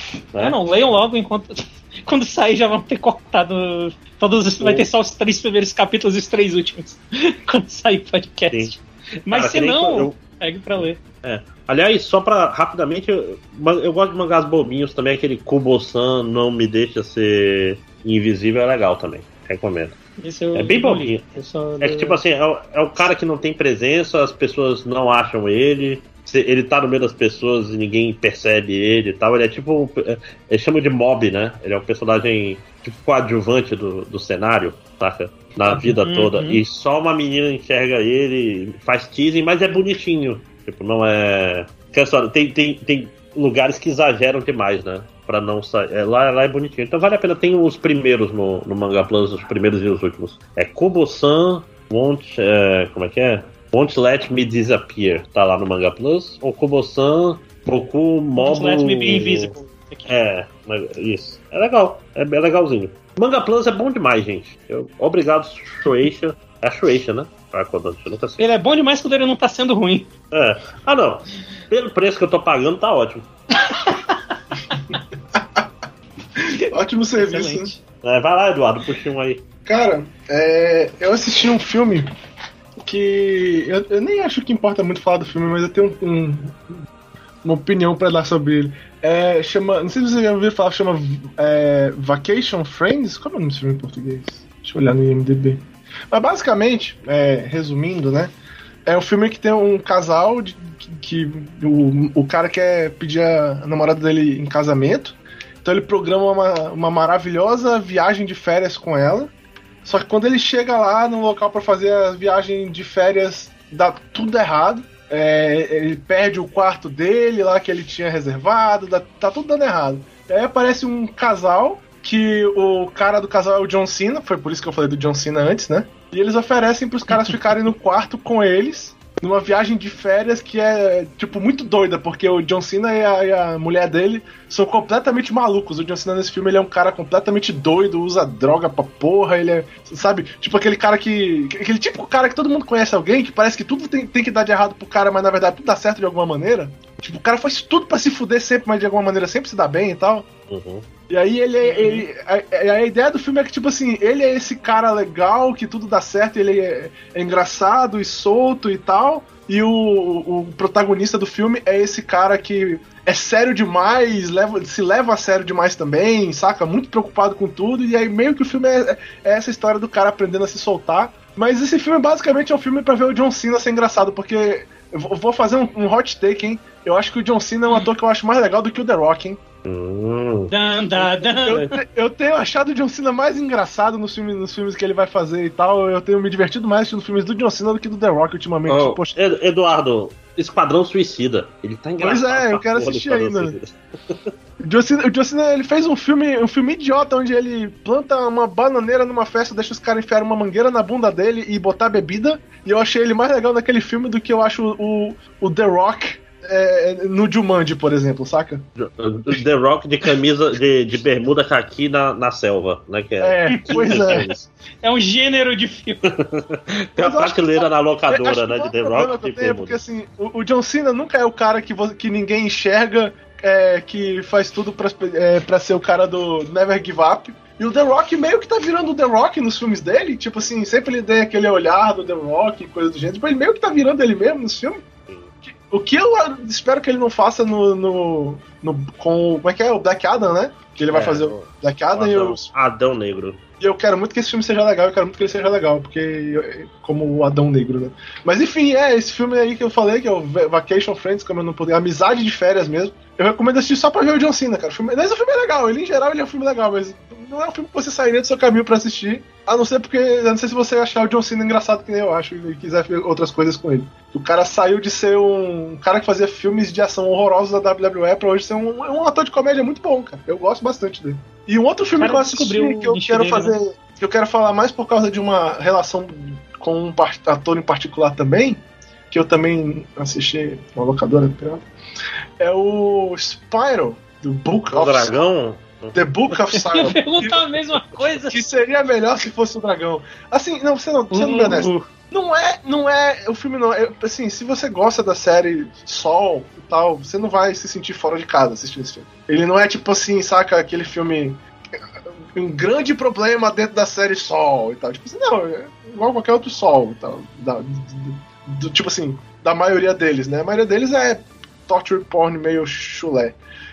Né? Não, leiam logo enquanto. Quando sair já vão ter cortado todos os. Vai ter só os três primeiros capítulos e os três últimos. Quando sair podcast. Sim. Mas Cara, se não, eu... pegue pra ler. É. Aliás, só pra rapidamente, eu, eu gosto de mangás bobinhos também, aquele Kubo-san não me deixa ser invisível, é legal também. Recomendo é bem bobinho. É que, tipo assim, é o, é o, cara que não tem presença, as pessoas não acham ele. Ele tá no meio das pessoas e ninguém percebe ele e tal. Ele é tipo. É, ele chama de mob, né? Ele é um personagem tipo coadjuvante do, do cenário, saca? Na vida uhum, toda. Uhum. E só uma menina enxerga ele, faz teasing, mas é bonitinho. Tipo, não é. Tem, tem, tem lugares que exageram demais, né? Para não sair. É, lá, lá é bonitinho. Então vale a pena. Tem os primeiros no, no Manga Plus, os primeiros e os últimos. É Kobo-san, Won't. É, como é que é? Won't Let Me Disappear. Tá lá no Manga Plus. Ou Kobo-san, Boku Mobo. Won't Let Me Be Invisible. É, isso. É legal. É, é legalzinho. Manga Plus é bom demais, gente. Eu, obrigado, Shueisha. É a Shueisha, né? Ele é bom demais quando ele não tá sendo ruim. É. Ah, não. Pelo preço que eu tô pagando, tá ótimo. Ótimo serviço. É, vai lá, Eduardo, puxa um aí. Cara, é, eu assisti um filme que eu, eu, nem acho que importa muito falar do filme, mas eu tenho um, um, uma opinião para dar sobre ele. É, chama, não sei se você já ouviu falar, chama é, Vacation Friends. Como é o nome desse filme em português? Deixa eu olhar no IMDb. Mas basicamente, é, resumindo, né? É um filme que tem um casal de, que, que o, o cara quer pedir a namorada dele em casamento. Então ele programa uma, uma maravilhosa viagem de férias com ela. Só que quando ele chega lá no local para fazer a viagem de férias, dá tudo errado. É, ele perde o quarto dele lá que ele tinha reservado, dá, tá tudo dando errado. Aí aparece um casal que o cara do casal é o John Cena, foi por isso que eu falei do John Cena antes, né? E eles oferecem para os caras ficarem no quarto com eles numa viagem de férias que é, tipo, muito doida, porque o John Cena e a, e a, mulher dele são completamente malucos. O John Cena nesse filme ele é um cara completamente doido, usa droga pra porra, ele é, sabe, tipo aquele cara que. aquele tipo de cara que todo mundo conhece alguém, que parece que tudo tem, tem que dar de errado pro cara, mas na verdade tudo dá certo de alguma maneira. Tipo, o cara faz tudo para se fuder sempre, mas de alguma maneira sempre se dá bem e tal. Uhum. E aí ele, é, ele a, a, ideia do filme é que, tipo assim, ele é esse cara legal, que tudo dá certo, ele é, é engraçado e solto e tal. E o, o protagonista do filme é esse cara que é sério demais, leva, se leva a sério demais também, saca? Muito preocupado com tudo. E aí meio que o filme é, é essa história do cara aprendendo a se soltar. Mas esse filme basicamente é um filme para ver o John Cena ser engraçado, porque eu vou fazer um, um hot take, hein? Eu acho que o John Cena é um ator que eu acho mais legal do que o The Rock, hein? Hum. Eu, eu, tenho achado o John Cena mais engraçado nos filmes, nos filmes que ele vai fazer e tal. Eu tenho me divertido mais assistindo filmes do John Cena do que do The Rock ultimamente. Oh, Poxa. Eduardo, Esquadrão Suicida. Ele tá engraçado. Pois é, eu quero assistir ainda. o John, Cena, o John Cena, ele fez um filme, um filme idiota onde ele planta uma bananeira numa festa, deixa os caras enfiar uma mangueira na bunda dele e botar bebida. E eu achei ele mais legal naquele filme do que eu acho o, o The Rock é, no Jumanji, por exemplo, saca? The Rock de camisa de, de bermuda caqui na, na selva, né? Que é, é pois é. É um gênero de filme. Tem a prateleira na locadora, né? De The Rock de bermuda. Porque assim, o, o, John Cena nunca é o cara que, que ninguém enxerga, é, que faz tudo pra, é, pra ser o cara do Never Give Up. E o The Rock meio que tá virando o The Rock nos filmes dele. Tipo assim, sempre ele tem aquele olhar do The Rock e coisa do gênero. Tipo, ele meio que tá virando ele mesmo nos filmes. O que eu espero que ele não faça no, no, no com. Como é que é? O Black Adam, né? Que ele vai é, fazer o Black Adam Adão, e o. Adão Negro. E eu quero muito que esse filme seja legal, eu quero muito que ele seja legal, porque eu, como o Adão Negro, né? Mas enfim, é esse filme aí que eu falei, que é o Vacation Friends, como eu não poder, Amizade de Férias mesmo. Eu recomendo assistir só pra ver o John Cena, cara. O filme, mas o filme é legal, ele em geral ele é um filme legal, mas não é um filme que você sairia do seu caminho para assistir. A não ser porque, a não sei se você achar o John Cena engraçado que nem eu acho e quiser ver outras coisas com ele. O cara saiu de ser um cara que fazia filmes de ação horrorosos da WWE pra hoje ser um, um ator de comédia muito bom, cara. Eu gosto bastante dele. E um outro filme que eu assisti que eu quero dele, fazer. Né? Que eu quero falar mais por causa de uma relação com um ator em particular também, que eu também assisti uma locadora é o Spyro, do Book o of Dragão? The Book of Siren. Eu perguntar a mesma coisa. Que seria melhor se fosse o dragão. Assim, não, você não, você não me honesto. Não é, não é, o filme não é, assim, se você gosta da série Sol e tal, você não vai se sentir fora de casa assistindo esse filme. Ele não é tipo assim, saca, aquele filme um grande problema dentro da série Sol e tal. Tipo assim, não, é igual qualquer outro Sol e tal. Da, do, do, tipo assim, da maioria deles, né? A maioria deles é torture porn meio chulé.